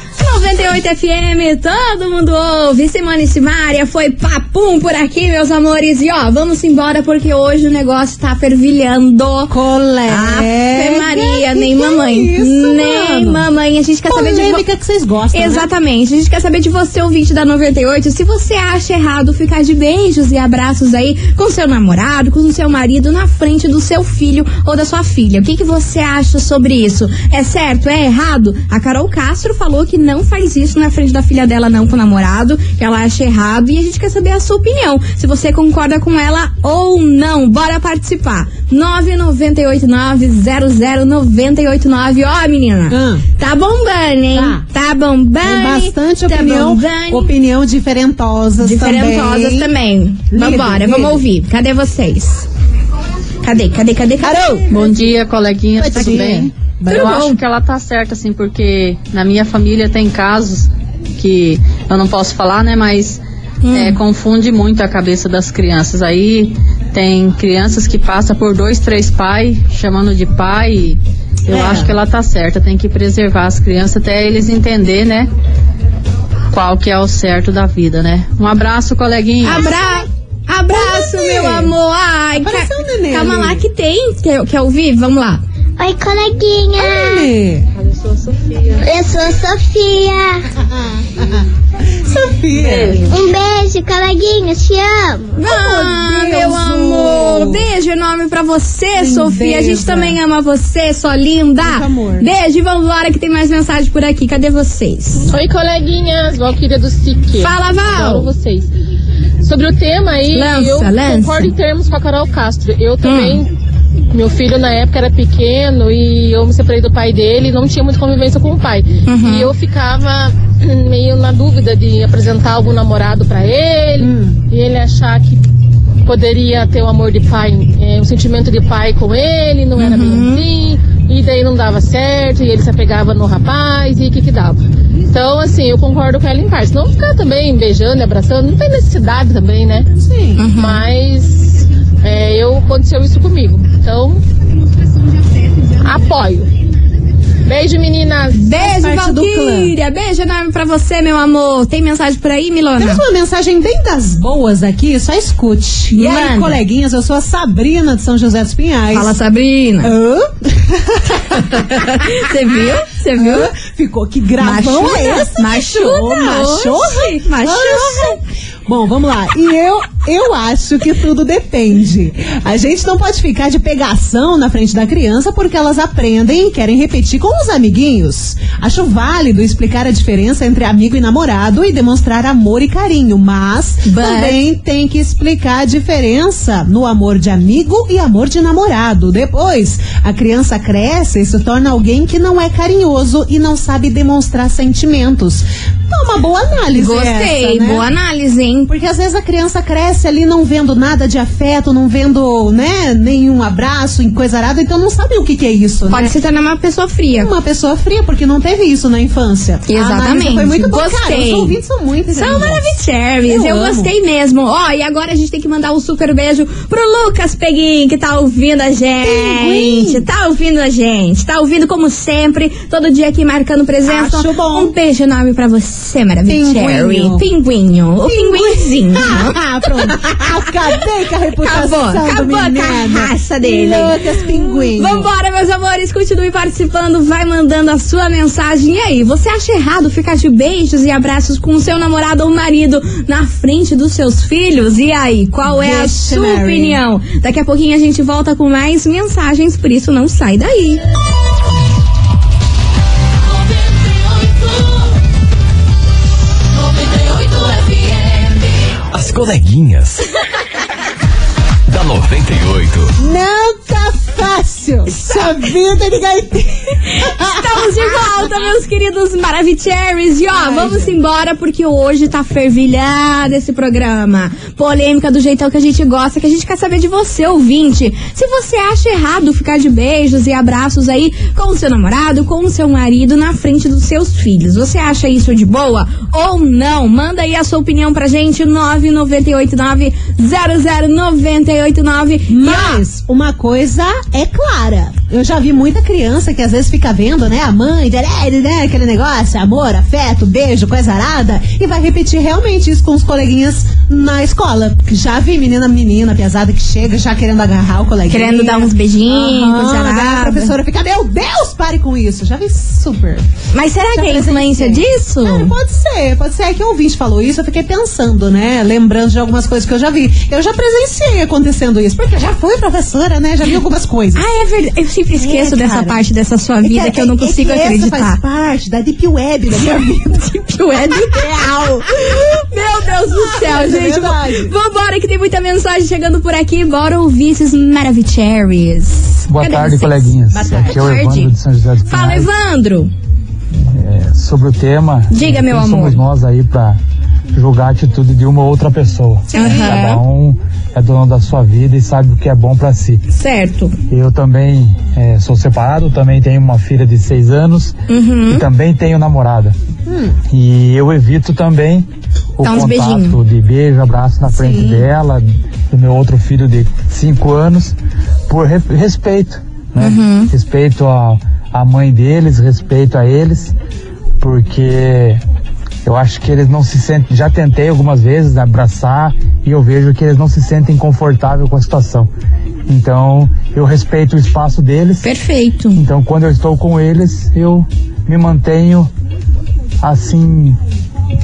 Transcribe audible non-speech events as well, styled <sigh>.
98 FM, todo mundo ouve. Simone e Simária foi papum por aqui, meus amores. E ó, vamos embora porque hoje o negócio tá fervilhando. Colega. Maria, Que nem que é mamãe. isso, nem mano? mamãe. A gente quer saber de vo- Polêmica que vocês gostam, né? Exatamente. A gente quer saber de você, ouvinte da 98, se você acha errado ficar de beijos e abraços aí com seu namorado, com seu marido na frente do seu filho ou da sua filha. O que, que você acha sobre isso? É certo? É errado? A Carol Castro falou que não faz isso na frente da filha dela, não, com o namorado, que ela acha errado. E a gente quer saber a sua opinião. Se você concorda com ela ou não. Bora participar. 998900989. Ó, menina. Ah. Tá bombando, hein? Tá, bombando. Tem bastante tá opinião, bombando. opinião diferentosas, Diferentosas também. Vambora, Líder, vamos ouvir. Cadê vocês? Cadê, cadê, cadê, cadê? Carol! Bom dia, coleguinha, Bom tudo dia. bem? Bom. eu acho que ela tá certa, assim, porque na minha família tem casos que eu não posso falar, né, mas é, confunde muito a cabeça das crianças. Aí tem crianças que passam por dois, três pais, chamando de pai. e Eu É. acho que ela tá certa, tem que preservar as crianças até eles entender, né, qual que é o certo da vida, né? Um abraço, coleguinha. Abra... Abraço, nenê. meu amor. Ai, Apareceu ca- um Calma lá que tem. Quer, quer ouvir? Vamos lá. Oi, coleguinha. Lê. Eu sou a Sofia. Eu sou a Sofia. <laughs> Sofia. Um beijo, coleguinha. Te amo. Ah, Deus, meu amor. Beijo enorme pra você, Lindeza. Sofia. A gente também ama você, sua linda. Muito amor. Beijo e vambora que tem mais mensagem por aqui. Cadê vocês? Oi, coleguinhas, Valquíria do Sique. Fala, Adoro Val. vocês. Sobre o tema aí, Lança, eu lança. concordo em termos com a Carol Castro. Eu também, meu filho na época era pequeno e eu me separei do pai dele, não tinha muita convivência com o pai. E eu ficava hum, meio na dúvida de apresentar algum namorado pra ele e ele achar que poderia ter um amor de pai, é, um sentimento de pai com ele, não era bem assim, e daí não dava certo, e ele se apegava no rapaz, e o que que dava. Então, assim, eu concordo com ela em parte. Não ficar também beijando e abraçando, não tem necessidade também, né? Sim. Mas é, eu aconteceu isso comigo. Então, apoio. Beijo, meninas. Beijo, Valquíria. Beijo enorme pra você, meu amor. Tem mensagem por aí, Milona? Temos uma mensagem bem das boas aqui, só escute. E aí, coleguinhas, eu sou a Sabrina de São José dos Pinhais. Fala, Sabrina. Hã? <laughs> Você viu? Você viu? Hã? Ficou que gravão Machuca, é esse? machuca, machorra, machorra. Bom, vamos lá. E eu, eu acho que tudo depende. A gente não pode ficar de pegação na frente da criança porque elas aprendem e querem repetir com os amiguinhos. Acho válido explicar a diferença entre amigo e namorado e demonstrar amor e carinho, mas But- também tem que explicar a diferença no amor de amigo e amor de namorado. Depois, a criança cresce e se torna alguém que não é carinhoso e não sabe demonstrar sentimentos. Então, uma boa análise Gostei. essa, né? Boa análise, hein? Porque às vezes a criança cresce ali não vendo nada de afeto, não vendo, né, nenhum abraço em coisa arada, então não sabe o que, que é isso, Pode né? se tornar uma pessoa fria. Uma pessoa fria, porque não teve isso na infância. A análise Exatamente. foi muito boa. Cara, Gostei. os ouvintes são muito São maravilhosos. Eu Eu, gostei mesmo. Ó, e agora a gente tem que mandar um super beijo pro Lucas Peguin, que tá ouvindo a gente. Pinguim. Tá ouvindo a gente. Tá ouvindo como sempre, todo dia aqui marcando presença. Acho bom. Um beijo enorme pra você, maravilhoso. Pinguinho. Pinguinho. O pinguinzinho. Ah, pronto. Acabei com a reputação Acabou, do acabou com a menino. raça dele. Lucas Pinguim. Vambora, meus amores, continue participando, vai mandando a sua mensagem. E aí, você acha errado ficar de beijos e abraços com o seu namorado ou marido na frente dos seus filhos? E aí, qual é a sua opinião? Daqui a pouquinho a gente volta com mais mensagens, por isso não sai daí. As coleguinhas. <laughs> da 98. Não tá fácil. Essa vida de gaiteiro. Estamos de volta, meus queridos Maravicheries. E ó, vamos embora porque hoje tá fervilhado esse programa. Polêmica do jeitão que a gente gosta, que a gente quer saber de você, ouvinte. Se você acha errado ficar de beijos e abraços aí com o seu namorado, com o seu marido na frente dos seus filhos. Você acha isso de boa ou não? Manda aí a sua opinião pra gente, 998900989. Mas uma coisa é clara. Eu já vi muita criança que às vezes fica vendo, né, a mãe, né, né, aquele negócio, amor, afeto, beijo, coisa arada, e vai repetir realmente isso com os coleguinhas na escola. Já vi menina, menina, pesada que chega já querendo agarrar o coleguinha. Querendo dar uns beijinhos, daí a professora fica, meu Deus, pare com isso. Já vi super. Mas será Já que é influência presenciei. disso? Cara, pode ser, pode ser É que o ouvinte falou isso, eu fiquei pensando, né? Lembrando de algumas coisas que eu já vi. Eu já presenciei acontecendo isso, porque já fui professora, né? Já vi algumas coisas. Ah, é verdade. Eu sempre esqueço É, dessa parte dessa sua vida que, eu não é- consigo é que Essa acreditar. faz parte da Deep Web da minha <laughs> vida. Que é do real. Meu Deus do <laughs> céu, É gente. V- Vambora, que tem muita mensagem chegando por aqui. Bora ouvir esses Maravicheries. Boa Cadê tarde, vocês? coleguinhas. Boa tarde. Aqui é o Evandro de São José dos Fala. Evandro. É, sobre o tema. Diga, meu amor. somos nós aí pra julgar a atitude de uma ou outra pessoa. Aham. Cada um é dono da sua vida e sabe o que é bom pra si. Certo. Eu também eh, sou separado, também tenho uma filha de seis anos Uhum. e também tenho namorada. E eu evito também o Dá contato beijinhos. de beijo, abraço na frente Sim. dela, do meu outro filho de cinco anos, por re- respeito, né? Uhum. Respeito a mãe deles, respeito a eles, porque eu acho que eles não se sentem, já tentei algumas vezes abraçar e eu vejo que eles não se sentem confortáveis com a situação. Então, eu respeito o espaço deles. Perfeito. Então, quando eu estou com eles, eu me mantenho assim